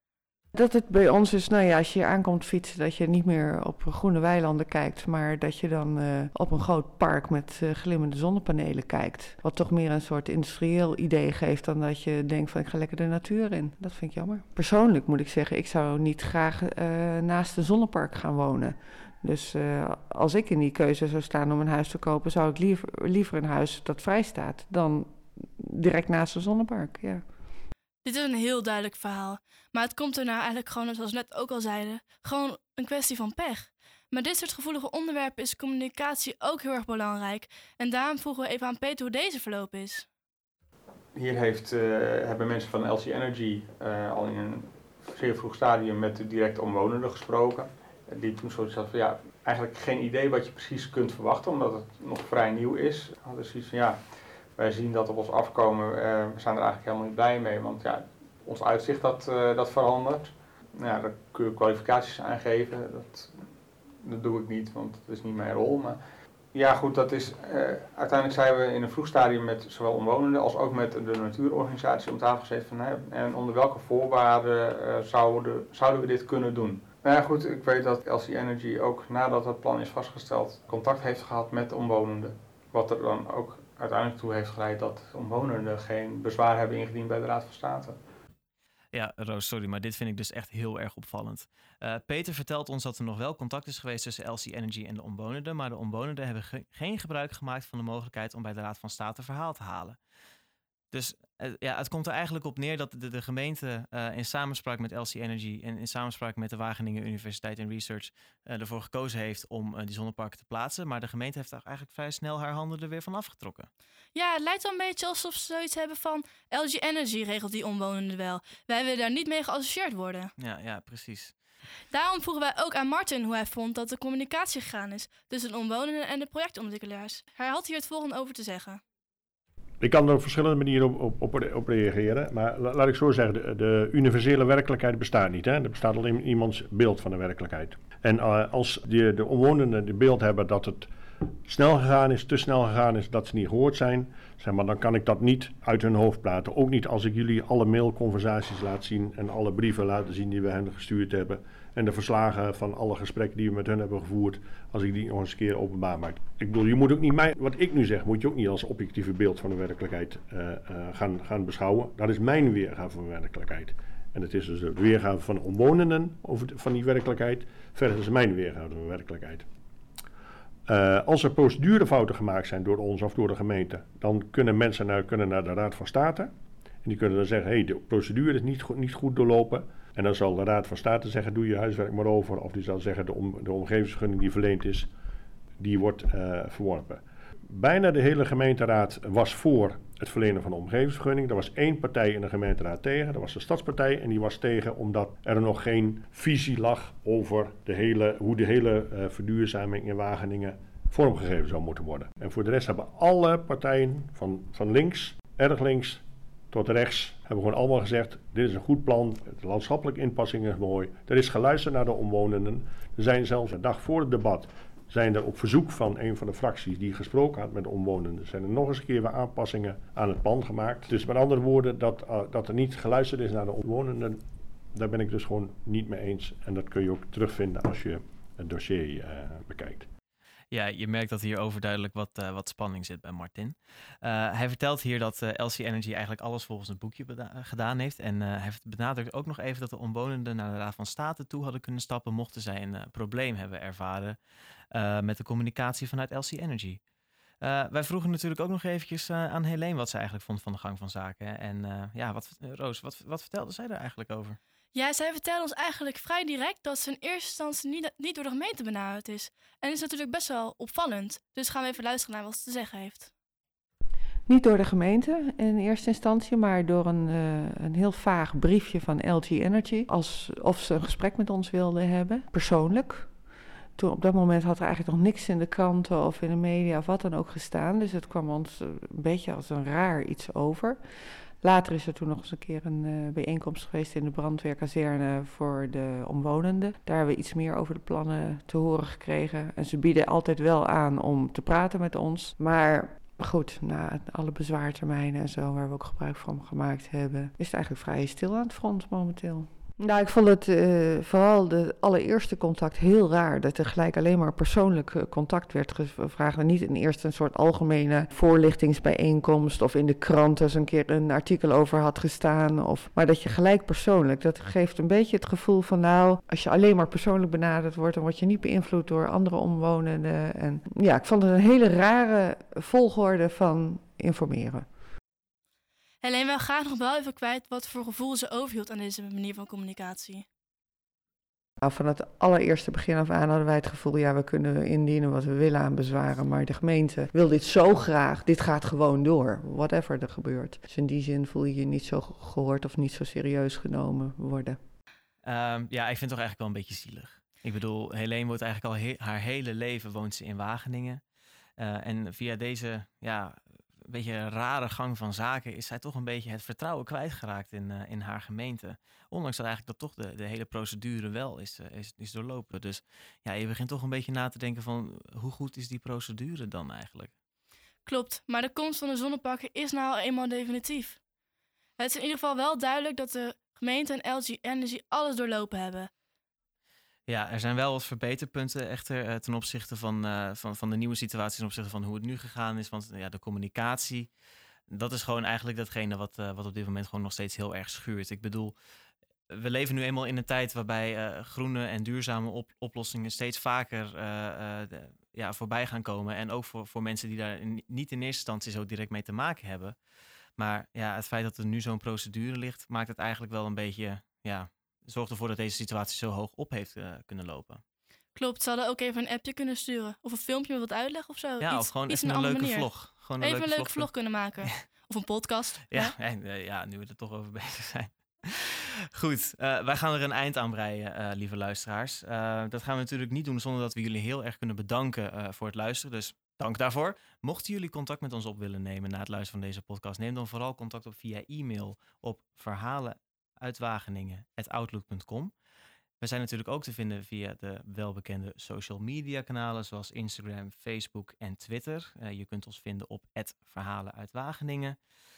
Dat het bij ons is, nou ja, als je hier aankomt fietsen, dat je niet meer op groene weilanden kijkt, maar dat je dan uh, op een groot park met uh, glimmende zonnepanelen kijkt. Wat toch meer een soort industrieel idee geeft dan dat je denkt van ik ga lekker de natuur in. Dat vind ik jammer. Persoonlijk moet ik zeggen, ik zou niet graag uh, naast een zonnepark gaan wonen. Dus als ik in die keuze zou staan om een huis te kopen, zou ik liever, liever een huis dat vrij staat dan direct naast een zonnepark. Ja. Dit is een heel duidelijk verhaal. Maar het komt er nou eigenlijk gewoon, zoals we net ook al zeiden, gewoon een kwestie van pech. Maar dit soort gevoelige onderwerpen is communicatie ook heel erg belangrijk. En daarom vroegen we even aan Peter hoe deze verloop is. Hier heeft, uh, hebben mensen van LC Energy uh, al in een zeer vroeg stadium met de direct omwonenden gesproken. Die toen zoiets hadden van ja, eigenlijk geen idee wat je precies kunt verwachten, omdat het nog vrij nieuw is. Hadden van ja, wij zien dat op ons afkomen, uh, we zijn er eigenlijk helemaal niet blij mee, want ja, ons uitzicht dat, uh, dat verandert. Nou, ja, daar kun je kwalificaties aangeven, dat, dat doe ik niet, want dat is niet mijn rol. Maar ja, goed, dat is, uh, uiteindelijk zijn we in een vroeg stadium met zowel omwonenden als ook met de natuurorganisatie om tafel gezeten van en onder welke voorwaarden zouden, zouden we dit kunnen doen. Nou ja, goed, ik weet dat LC Energy ook nadat het plan is vastgesteld contact heeft gehad met omwonenden. Wat er dan ook uiteindelijk toe heeft geleid dat omwonenden geen bezwaar hebben ingediend bij de Raad van State. Ja, Roos, sorry, maar dit vind ik dus echt heel erg opvallend. Uh, Peter vertelt ons dat er nog wel contact is geweest tussen LC Energy en de omwonenden, maar de omwonenden hebben ge geen gebruik gemaakt van de mogelijkheid om bij de Raad van State verhaal te halen. Dus uh, ja, het komt er eigenlijk op neer dat de, de gemeente uh, in samenspraak met LC Energy en in samenspraak met de Wageningen Universiteit en Research ervoor gekozen heeft om die zonneparken te plaatsen. Maar de gemeente heeft eigenlijk vrij snel haar handen er weer van afgetrokken. Ja, het lijkt wel een beetje alsof ze zoiets hebben van LG Energy regelt die omwonenden wel. Wij willen daar niet mee geassocieerd worden. Ja, ja, precies. Daarom vroegen wij ook aan Martin hoe hij vond dat de communicatie gegaan is tussen de omwonenden en de projectontwikkelaars. Hij had hier het volgende over te zeggen. Ik kan er op verschillende manieren op, op, op, reageren. Maar laat ik zo zeggen, de, universele werkelijkheid bestaat niet. Hè? Er bestaat alleen iemands beeld van de werkelijkheid. En uh, als de omwonenden het beeld hebben dat het snel gegaan is, te snel gegaan is, dat ze niet gehoord zijn, zeg maar, dan kan ik dat niet uit hun hoofd praten. Ook niet als ik jullie alle mailconversaties laat zien en alle brieven laten zien die we hen gestuurd hebben. En de verslagen van alle gesprekken die we met hen hebben gevoerd, als ik die nog eens een keer openbaar maak. Ik bedoel, je moet ook niet mij, wat ik nu zeg, moet je ook niet als objectieve beeld van de werkelijkheid uh, uh, gaan, gaan beschouwen. Dat is mijn weergave van de werkelijkheid. En het is dus de weergave van de omwonenden over van die werkelijkheid. Verder is mijn weergave van de werkelijkheid. Uh, als er procedurefouten gemaakt zijn door ons of door de gemeente, dan kunnen mensen naar, kunnen naar de Raad van State. En die kunnen dan zeggen: hé, hey, de procedure is niet niet goed doorlopen. En dan zal de Raad van State zeggen: doe je huiswerk maar over. Of die zal zeggen: de, om, de omgevingsvergunning die verleend is, die wordt uh, verworpen. Bijna de hele gemeenteraad was voor het verlenen van de omgevingsvergunning. Er was één partij in de gemeenteraad tegen, dat was de Stadspartij. En die was tegen omdat er nog geen visie lag over de hele, hoe de hele uh, verduurzaming in Wageningen vormgegeven zou moeten worden. En voor de rest hebben alle partijen, van, van links, erg links tot rechts, hebben gewoon allemaal gezegd: dit is een goed plan, de landschappelijke inpassing is mooi. Er is geluisterd naar de omwonenden. Er zijn zelfs een dag voor het debat zijn er op verzoek van een van de fracties die gesproken had met de omwonenden, zijn er nog eens een keer weer aanpassingen aan het plan gemaakt. Dus met andere woorden, dat, uh, dat er niet geluisterd is naar de omwonenden, daar ben ik dus gewoon niet mee eens. En dat kun je ook terugvinden als je het dossier uh, bekijkt. Ja, je merkt dat hier overduidelijk wat, uh, wat spanning zit bij Martin. Uh, hij vertelt hier dat uh, LC Energy eigenlijk alles volgens het boekje gedaan heeft. En hij benadrukt ook nog even dat de omwonenden naar de Raad van State toe hadden kunnen stappen, mochten zij een probleem hebben ervaren met de communicatie vanuit LC Energy. wij vroegen natuurlijk ook nog eventjes aan Helene wat ze eigenlijk vond van de gang van zaken. En ja, wat, Roos, wat, wat vertelde zij er eigenlijk over? Ja, zij vertelde ons eigenlijk vrij direct dat ze in eerste instantie niet, niet door de gemeente benaderd is. En dat is natuurlijk best wel opvallend. Dus gaan we even luisteren naar wat ze te zeggen heeft. Niet door de gemeente in eerste instantie, maar door een, uh, een heel vaag briefje van LG Energy. Alsof ze een gesprek met ons wilden hebben, persoonlijk. Toen, op dat moment had er eigenlijk nog niks in de kranten of in de media of wat dan ook gestaan. Dus het kwam ons een beetje als een raar iets over. Later is er toen nog eens een keer een uh, bijeenkomst geweest in de brandweerkazerne voor de omwonenden. Daar hebben we iets meer over de plannen te horen gekregen. En ze bieden altijd wel aan om te praten met ons. Maar goed, na alle bezwaartermijnen en zo, waar we ook gebruik van gemaakt hebben, is het eigenlijk vrij stil aan het front momenteel. Nou, ik vond het uh, vooral de allereerste contact heel raar. Dat er gelijk alleen maar persoonlijk uh, contact werd gevraagd. En niet in eerst een soort algemene voorlichtingsbijeenkomst. of in de krant eens een keer een artikel over had gestaan. Of, maar dat je gelijk persoonlijk. Dat geeft een beetje het gevoel van. nou, als je alleen maar persoonlijk benaderd wordt. dan word je niet beïnvloed door andere omwonenden. En ja, ik vond het een hele rare volgorde van informeren. Helene wil graag nog wel even kwijt wat voor gevoel ze overhield aan deze manier van communicatie. Nou, van het allereerste begin af aan hadden wij het gevoel, ja, we kunnen indienen wat we willen aan bezwaren, maar de gemeente wil dit zo graag, dit gaat gewoon door, whatever er gebeurt. Dus in die zin voel je je niet zo gehoord of niet zo serieus genomen worden. Um, ja, ik vind het toch eigenlijk wel een beetje zielig. Ik bedoel, Helene woont eigenlijk al he haar hele leven woont ze in Wageningen. Uh, en via deze ja, beetje rare gang van zaken is zij toch een beetje het vertrouwen kwijtgeraakt in, uh, in haar gemeente. Ondanks dat eigenlijk dat toch de, de hele procedure wel is, uh, is, is doorlopen. Dus ja, je begint toch een beetje na te denken van hoe goed is die procedure dan eigenlijk? Klopt, maar de komst van de zonnepakken is nou eenmaal definitief. Het is in ieder geval wel duidelijk dat de gemeente en LG Energy alles doorlopen hebben. Ja, er zijn wel wat verbeterpunten echter uh, ten opzichte van, uh, van, van de nieuwe situatie, ten opzichte van hoe het nu gegaan is. Want ja, de communicatie, dat is gewoon eigenlijk datgene wat, eh, wat op dit moment gewoon nog steeds heel erg schuurt. Ik bedoel, we leven nu eenmaal in een tijd waarbij eh, groene en duurzame op- oplossingen steeds vaker eh, eh, ja, voorbij gaan komen. En ook voor, voor mensen die daar niet in eerste instantie zo direct mee te maken hebben. Maar ja, het feit dat er nu zo'n procedure ligt, maakt het eigenlijk wel een beetje, ja, zorgt ervoor dat deze situatie zo hoog op heeft eh, kunnen lopen. Klopt, ze hadden ook even een appje kunnen sturen. Of een filmpje met wat uitleg of zo. Ja, Iets- of gewoon iets even een leuke manier. vlog. Gewoon een Even een leuke leuke vlog kunnen maken. Of een podcast. Ja, hè? en, eh, ja, nu we er toch over bezig zijn. Goed, eh, wij gaan er een eind aan breien, lieve luisteraars. Dat gaan we natuurlijk niet doen zonder dat we jullie heel erg kunnen bedanken voor het luisteren. Dus dank daarvoor. Mochten jullie contact met ons op willen nemen na het luisteren van deze podcast, neem dan vooral contact op via e-mail op verhalenuitwageningen.outlook.com. We zijn natuurlijk ook te vinden via de welbekende social media kanalen zoals Instagram, Facebook en Twitter. Eh, je kunt ons vinden op Verhalen uit Wageningen.